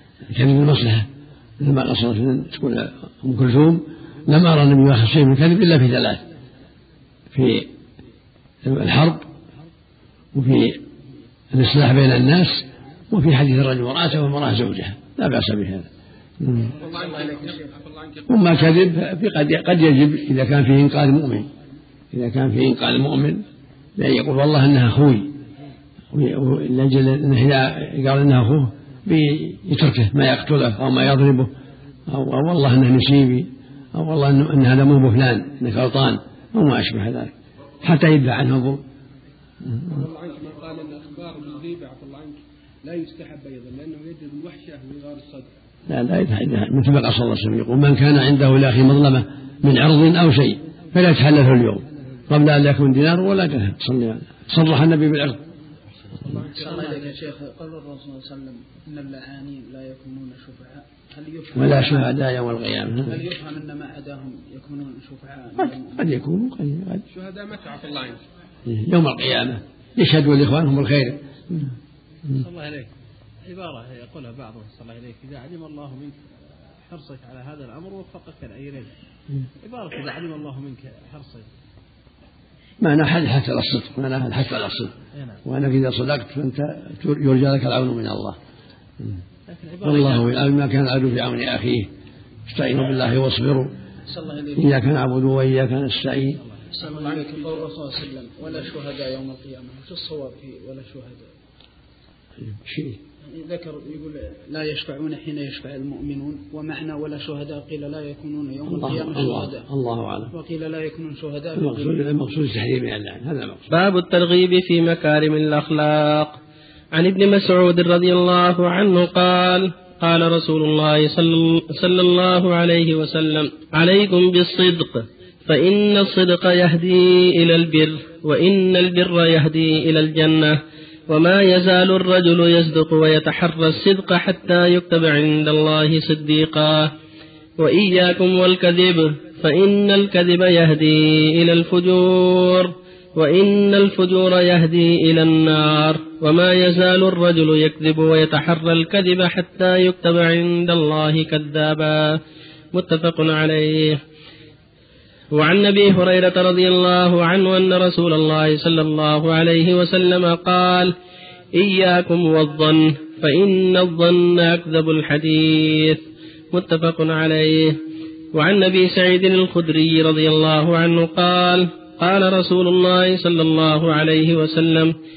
كذب المصلحة لما قصرت تقول أم كلثوم لم أرى النبي يؤخذ شيء من الكذب إلا في ثلاث. في الحرب وفي الإصلاح بين الناس وفي حديث الرجل امرأته والمرأة زوجها. لا بأس بهذا. وما كذب قد قد يجب إذا كان فيه إنقاذ مؤمن. إذا كان فيه إنقاذ مؤمن لأن يقول والله إنها أخوي لأجل إنه إذا قال إنها أخوه بيتركه ما يقتله أو ما يضربه أو, أو والله إنه نسيبي أو والله إن هذا مو بفلان إنك غلطان أو ما أشبه ذلك حتى يدفع عنه الظلم الله عنك من قال ان أخبار الغيبه عفى الله عنك لا يستحب أيضا لأنه يجد الوحشة وغار الصدر. لا لا مثل ما قال صلى الله عليه وسلم يقول من كان عنده لاخي مظلمة من عرض أو شيء فلا يتحلله اليوم قبل ان لا يكون دينار ولا درهم صرح النبي بالعرض. الله عليك يا شيخ. قال الرسول صلى الله عليه وسلم إن اللعانين لا يكونون شفعاء. هل يفهم؟ ولا شهداء يوم القيامة. هل يفهم إن ما عداهم يكونون شفعاء؟ قد يكونوا قد شهداء متى عفى الله عنك؟ يوم القيامة. يشهد لإخوانهم الخير. صلى الله عليك. عبارة يقولها بعضهم صلى الله عليك. إذا علم الله منك حرصك على هذا الأمر وفقك العينين عبارة إذا علم الله منك حرصك. معنى حث على الصدق. معنى الحث على الصدق. وأنك إذا صدقت فأنت يرجى لك العون من الله. والله يعلم ما كان العدو في عون أخيه. استعينوا بالله واصبروا. إياك نعبد وإياك نستعين. أحسن الله عليك قول الرسول صلى الله عليه وسلم. ولا شهداء يوم القيامة. وش الصواب في ولا شهداء؟ شيء. ذكر يقول لا يشفعون حين يشفع المؤمنون ومعنى ولا شهداء قيل لا يكونون يوم القيامة شهداء. الله أعلم. وقيل لا يكونون شهداء. المقصود المقصود تحريم اللعن هذا المقصود. باب الترغيب في مكارم الأخلاق. عن ابن مسعود رضي الله عنه قال قال رسول الله صلى الله عليه وسلم عليكم بالصدق فإن الصدق يهدي إلى البر وإن البر يهدي إلى الجنة وما يزال الرجل يصدق ويتحرى الصدق حتى يكتب عند الله صديقا وإياكم والكذب فإن الكذب يهدي إلى الفجور وإن الفجور يهدي إلى النار وما يزال الرجل يكذب ويتحرى الكذب حتى يكتب عند الله كذابا متفق عليه وعن أبي هريرة رضي الله عنه أن رسول الله صلى الله عليه وسلم قال إياكم والظن فإن الظن أكذب الحديث. متفق عليه. وعن أبي سعيد الخدري رضي الله عنه قال قال رسول الله صلى الله عليه وسلم